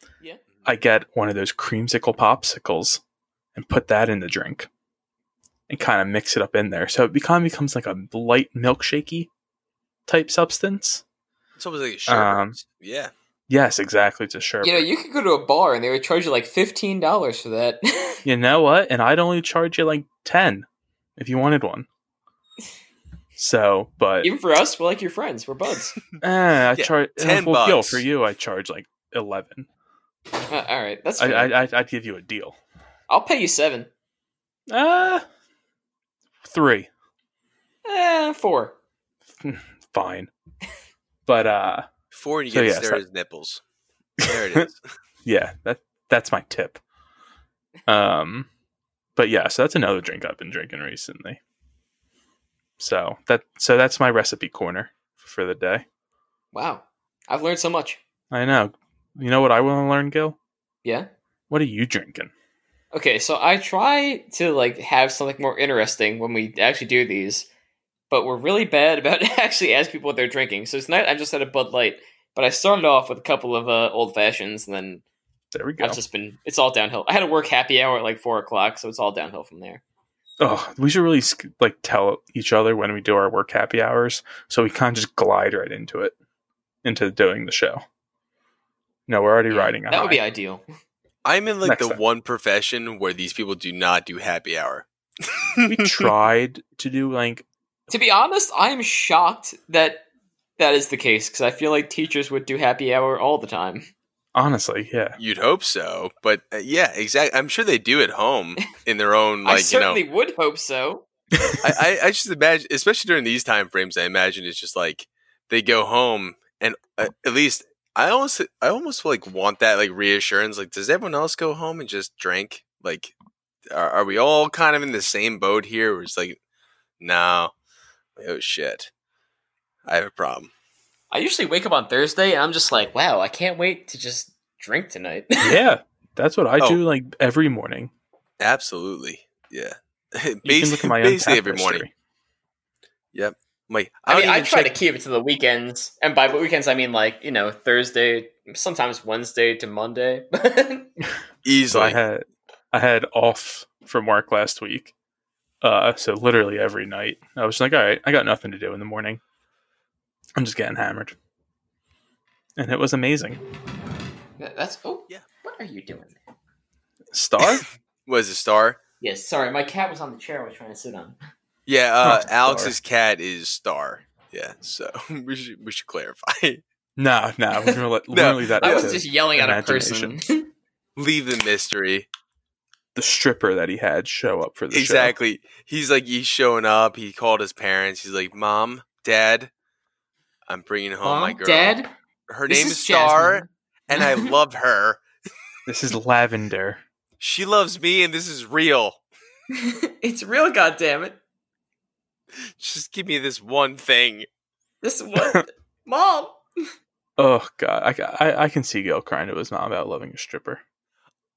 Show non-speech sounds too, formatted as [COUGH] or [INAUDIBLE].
Yeah. I get one of those creamsicle popsicles and put that in the drink and kind of mix it up in there. So it become, becomes like a light milkshakey type substance. it's almost like a sherbet. Um, yeah, Yes, exactly. It's a sherbet. You know, you could go to a bar and they would charge you like fifteen dollars for that. [LAUGHS] You know what? And I'd only charge you like ten if you wanted one. So, but Even for us, we're like your friends. We're [LAUGHS] buds. eh, I Yeah, charge 10 well, yo, bucks. for you, I charge like eleven. Uh, all right, that's I, fair. I, I I'd give you a deal. I'll pay you seven. Uh three. Eh, four. Fine. But uh, four and you so get to yeah, stare so- at his nipples. There [LAUGHS] it is. yeah, that that's my tip. Um, but yeah, so that's another drink I've been drinking recently. So that so that's my recipe corner for the day. Wow, I've learned so much. I know. You know what I want to learn, Gil? Yeah. What are you drinking? Okay, so I try to like have something more interesting when we actually do these, but we're really bad [LAUGHS] about actually asking people what they're drinking. So tonight I just had a Bud Light, but I started off with a couple of uh, old fashions, and then There we go. I've just been it's all downhill. I had to work happy hour at like four o'clock, so it's all downhill from there. oh, we should really sk- like tell each other when we do our work happy hours, so we kind of just glide right into it, into doing the show. No, we're already riding. A That would be high. ideal. I'm in like Next the time. one profession where these people do not do happy hour. [LAUGHS] we tried to do like To be honest, I'm shocked that that is the case because I feel like teachers would do happy hour all the time. honestly, yeah. You'd hope so, but uh, yeah, exactly. I'm sure they do [LAUGHS] at home in their own I like you know. certainly would hope so. I, [LAUGHS] I, I just imagine, especially during these time frames, I imagine it's just like they go home and uh, at least I almost I almost like want that like reassurance. Like, does everyone else go home and just drink? Like, are, are we all kind of in the same boat here? Where it's like, no, oh shit, I have a problem. I usually wake up on Thursday and I'm just like, wow, I can't wait to just drink tonight. [LAUGHS] yeah, that's what I Oh. do like every morning. Absolutely, yeah. [LAUGHS] basically, You can look at my own basically tap every morning. history. I'm like, I, I don't mean, I even try check- to keep it to the weekends, and by weekends I mean like you know Thursday, sometimes Wednesday to Monday. [LAUGHS] So I easily. had I had off from work last week. Uh, so literally every night, I was like, "All right, I got nothing to do in the morning. I'm just getting hammered," and it was amazing. That's oh Yeah. What are you doing? Star, [LAUGHS] Was a star. Yes, sorry, my cat was on the chair I was trying to sit on. Yeah, uh, Not Star. Alex's cat is Star. Yeah, so [LAUGHS] we should we should clarify. [LAUGHS] no, no, we're gonna let, we're No, gonna leave that. I up to was just yelling at a person. imagination. [LAUGHS] Leave the mystery. the stripper that he had show up for the show. Exactly. He's like he's showing up. He called his parents. He's like, "Mom, Dad, I'm bringing home Oh my Mom, girl. Dad, her this name is is Star, [LAUGHS] Jasmine. and I love her." This is lavender. She loves me, and this is real. [LAUGHS] it's real, goddammit. Just give me this one thing. This was mom. Oh god, I, I, I can see Gil crying to his mom about loving a stripper.